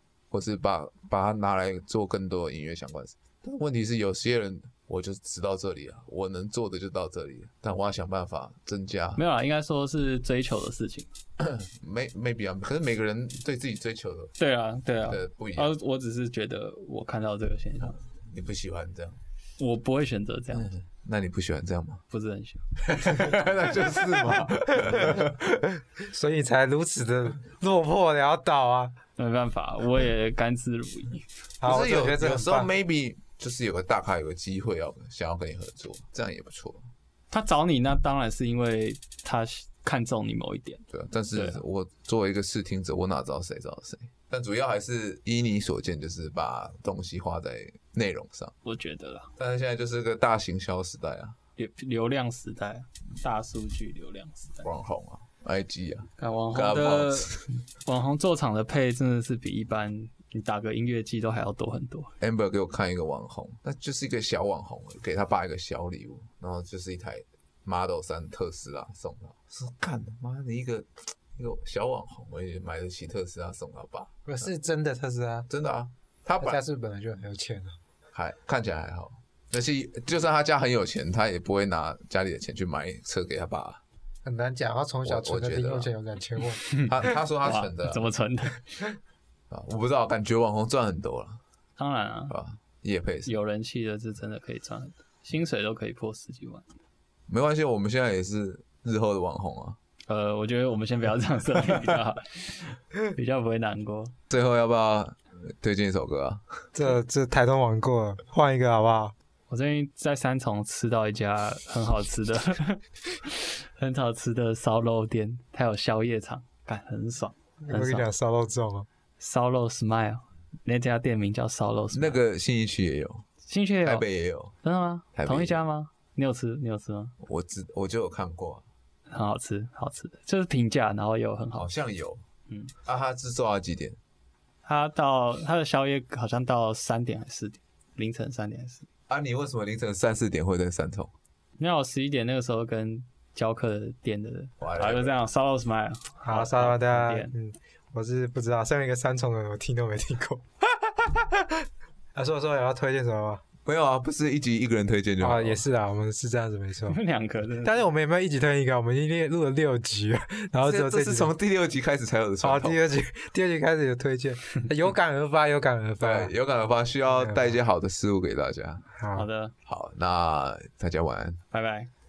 或是把把它拿来做更多音乐相关的事。但问题是，有些人我就只到这里啊，我能做的就到这里，但我要想办法增加。没有啦，应该说是追求的事情。没 maybe 啊，可是每个人对自己追求的对啊，对啊。呃不一啊样，，我只是觉得我看到这个现象，你不喜欢这样，我不会选择这样，嗯那你不喜欢这 样吗？不是很喜欢。那就是嘛。所以才如此的落魄潦 倒啊！没办法，我也甘之如饴。好，可我是觉有得这有很时候棒。 maybe 就是有个大咖有个机会要想要跟你合作，这样也不错，他找你，那当然是因为他看中你某一点。对啊。但对是啊我作为一个试听者，我哪知道谁找谁？但主要还是依你所见，就是把东西花在内容上。我觉得啦，但是现在就是个大行销时代啊，流流量时代，大数据流量时代，网红啊，IG 啊，看网红干嘛的？ 网红做场的配真的是比一般你打个音乐季都还要多很多。 Amber 给我看一个网红，那就是一个小网红，给他爸一个小礼物，然后就是一台 Model 三特斯拉送他。说干他妈的一个一个小网红，我也买得起特斯拉送他爸，我是真的特斯拉，真的啊。他他本家来是不是本来就很有钱啊？还看起来还好，而且就算他家很有钱，他也不会拿家里的钱去买车给他爸啊。很难讲，他从小存的我我觉零得啊用钱有 两千万，他他说他存的嗯哇怎么存的？啊，我不知道，感觉网红赚很多了，当然啊是，吧？也配是有人气的是真的可以赚很多，薪水都可以破十几万。没关系，我们现在也是日后的网红啊。呃，我觉得我们先不要这样设定比较好，比较不会难过。最后要不要推荐一首歌啊？这这台东玩过了，换一个好不好？我最近在三重吃到一家很好吃的、 很好吃的烧肉店，它有宵夜场，感很爽。我跟你讲，烧肉粽哦，烧肉 Smile 那家店名叫烧肉 Smile，那个信义区也有，新哦学台有北也有，真的吗台？北同一也家吗？你有吃？你有吃吗？我知我就有看过，啊很好吃，好吃，就是平价，然后又很好好像有，嗯啊，他是做到几点？他到他的宵夜好像到三点还是四点，凌晨三点还是4点啊，你为什么凌晨三四点会在三重？没有十一点那个时候跟教课的店的人，哇好就这样，Solo Smile，好，沙拉大好家点，嗯，我是不知道，身为一个三重人，我听都没听 过。啊，所以说有要推荐什么吗？没有啊，不是一集一个人推荐就好啊，了。也是啊，我们是这样子没错你。们两个真的但是我们有没有一集推一个？我们已经录了六集了，然后只有这这集是从第六集开始才有的好传统第。二集，第二集开始有 推荐，有感而发，有感而发对，。有感而发，需要带一些好的事物给大家。好好，的，好，那大家晚安。拜拜。